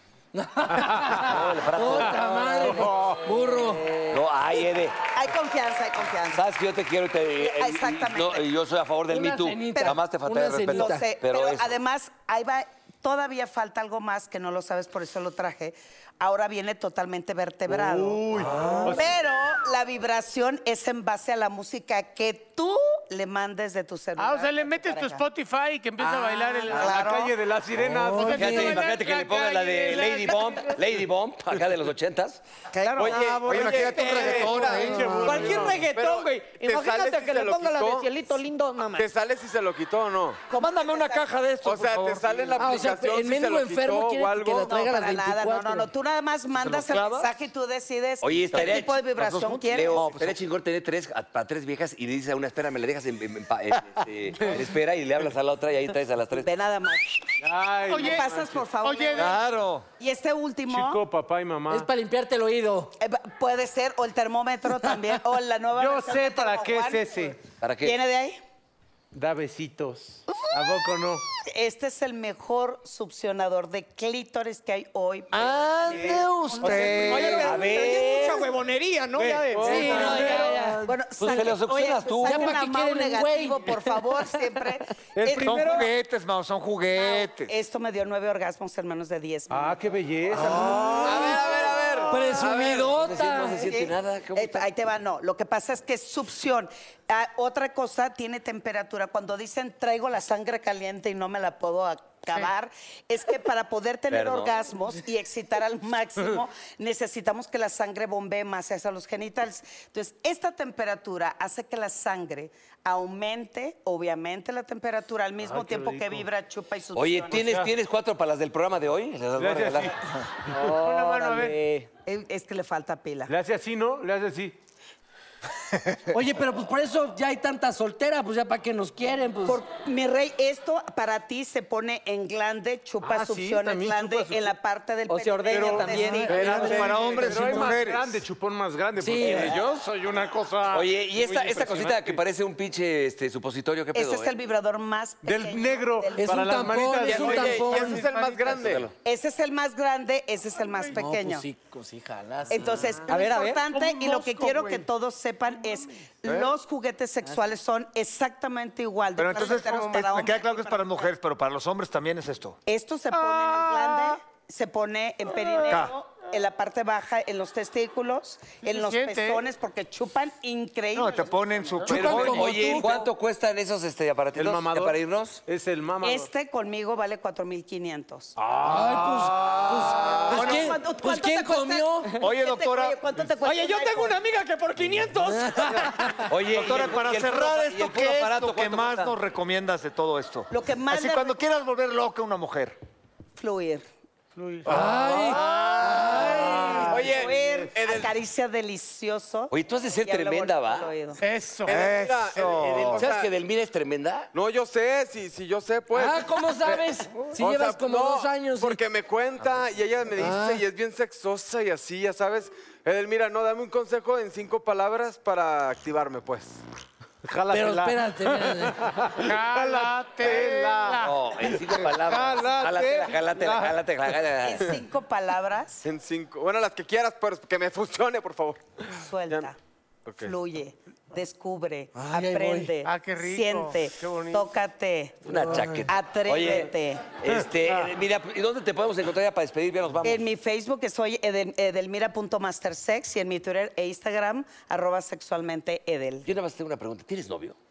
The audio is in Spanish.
Puta madre, burro. No, ay, Ede. hay confianza, hay confianza. Sabes que yo te quiero y te. Eh, exactamente. no, y yo soy a favor del Una Me Too. cenita. Nada más te falta Una el respeto. Lo cenita. sé, pero, eso. además ahí va, todavía falta algo más que no lo sabes, por eso lo traje. Ahora viene totalmente vertebrado. Ah. Pero la vibración es en base a la música que tú le mandes de tu celular. Ah, o sea, le a tu metes tu pareja. Spotify y que empieza a bailar en la, claro. la calle. de las sirenas. O sea, tú Fíjate, bailas imagínate que en le pongas la de calle, la- Lady Bomb, Lady Bomb, acá de los ochentas. Claro. Oye, oye, imagínate un reggaetón eh. Cualquier reggaetón, güey. ¿te sales Imagínate si que se le lo ponga la de quitó? cielito lindo, mamá. ¿Te sale si se lo quitó o no? Mándame una caja de esto. O sea, te sale en la Ah, o sea, aplicación el si se mendigo lo enfermo quitó quiere o que algo. la traiga No, a las para nada, no, 24. no, no. Tú nada más mandas el mensaje y tú decides Oye, qué estaría. tipo de vibración quieres. Pues, Leo, pues estaría chingón tener tres, a, a tres viejas y le dices a una, espera, me la dejas en, en- en pa- en- este, en espera y le hablas a la otra y ahí traes a las tres. Ve nada más. Oye, ¿Me pasas, por favor? Oye, Leo? Claro. y este último. Chico, papá y mamá. Es para limpiarte el oído. Eh, ba- Puede ser, o el termómetro también, o la nueva. Yo versión sé del para qué es Termoguan. ese. ¿Para qué? ¿Viene de ahí? Da besitos. ¿A poco no? Este es el mejor succionador de clítoris que hay hoy. Ah, Ande usted. A ver. mucha huevonería, ¿no? Sí, no, ya, ya. bueno, Pues saquen- te lo succionas oye, tú. saquen Ya para a que Mau queden en negativo, güey. por favor, siempre. El Eh, Son primero- juguetes, Mao, son juguetes. Esto me dio nueve orgasmos en menos de diez. Ah, qué belleza. Presumidota. No se siente nada. ¿cómo Eh, está? ahí te va, no. Lo que pasa es que es succión. Ah, otra cosa tiene temperatura. Cuando dicen traigo la sangre caliente y no me la puedo acabar, es que para poder tener Perdón. orgasmos y excitar al máximo, necesitamos que la sangre bombee más hacia los genitales. Entonces, esta temperatura hace que la sangre aumente, obviamente, la temperatura al mismo qué tiempo que rico. vibra, chupa y succiona. Ah, Oye, ¿tienes, ¿tienes cuatro para las del programa de hoy? Les las voy a Gracias, regalar. Pon la mano, a ver. Eh, Eh, Es que le falta pila. Le hace así, ¿no? Le hace así. Oye, pero pues por eso ya hay tantas solteras, pues ya para que nos quieren, pues. Por- mi rey, esto para ti se pone en glande, chupa, Ah, sí, succiona, también glande chupa, succiona. en la parte del O se ordena perineal, también. del testículo. Espérate, para hombres Pero y hay más mujeres. grande, chupón más grande. Sí, porque ¿verdad? yo soy una cosa. Oye, ¿y esta, muy esta cosita que impresionante. parece un pinche este, supositorio? ¿Qué pedo? Ese es el eh? vibrador más pequeño. Del negro Es para un las tampón, manitas. es un Oye, Oye, y tampón. ese es Pues el más grande. Ese es el más grande, ese es el más No, pues pequeño. sí, pues sí, jalas. Entonces, A lo ver, a ver. importante Como un y lo que mosco, quiero güey. que todos sepan es los juguetes sexuales son exactamente igual de Pero entonces, placenteros es- para me queda hombres claro que y es para para mujeres, pero para los hombres también es esto. Esto se pone en el glande, se pone en perineo, en la parte baja, en los testículos, en se los siente, ¿eh? pezones, porque chupan increíble. No, te ponen su Pero, Chupan como oye, tú. ¿cuánto cuestan esos este, aparatitos El mamador. para irnos? Es el mamador. Este conmigo vale 4,500. Ah. Ay, pues, pues, pues, ¿quién, ¿Cuánto- pues, cuánto ¿quién te cuesta? comió? Oye, ¿Qué te- doctora. oye, ¿cuánto te cuesta Oye, yo un tengo iPhone? una amiga que por 500. Oye, Doctora, y el- para y el puro cerrar apa- y el esto, puro ¿qué es aparato, lo que cuánto más cuesta? nos recomiendas de todo esto? Lo que más Así le- cuando quieras volver loca a una mujer. Fluir. Oye, Fluir, Edel- acaricia delicioso. Oye, tú has de ser Y habla tremenda, bonito ¿va? al oído. Eso. Edel, mira, Eso. Edel, Edel, o ¿Sabes sea, que Delmira es tremenda? No, yo sé, si, si yo sé, pues. Ah, ¿cómo sabes? Si O sea, llevas como no, dos años. y- Porque me cuenta y ella me dice y es bien sexosa y así, ya sabes. Edelmira, no, dame un consejo en cinco palabras para activarme, pues. Pero Jálatela. espérate, espérate. Jálatela. No, en cinco palabras. Jálatela, Jálatela. jálatela, jálatela, En jálatela. cinco palabras, pues, En cinco. Bueno, las que quieras, pero que me funcione, por favor. suelta. Ok. Fluye. descubre, Ay, ahí voy. aprende, Ah, qué rico, siente, qué bonito. tócate, Una chaqueta. atrévete. Oye, este, mira, ¿y dónde te podemos encontrar ya para despedir? Ya nos vamos. En mi Facebook que soy edel- edelmira.mastersex y en mi Twitter e Instagram arroba sexualmente edel. Yo nada más tengo una pregunta. ¿Tienes novio?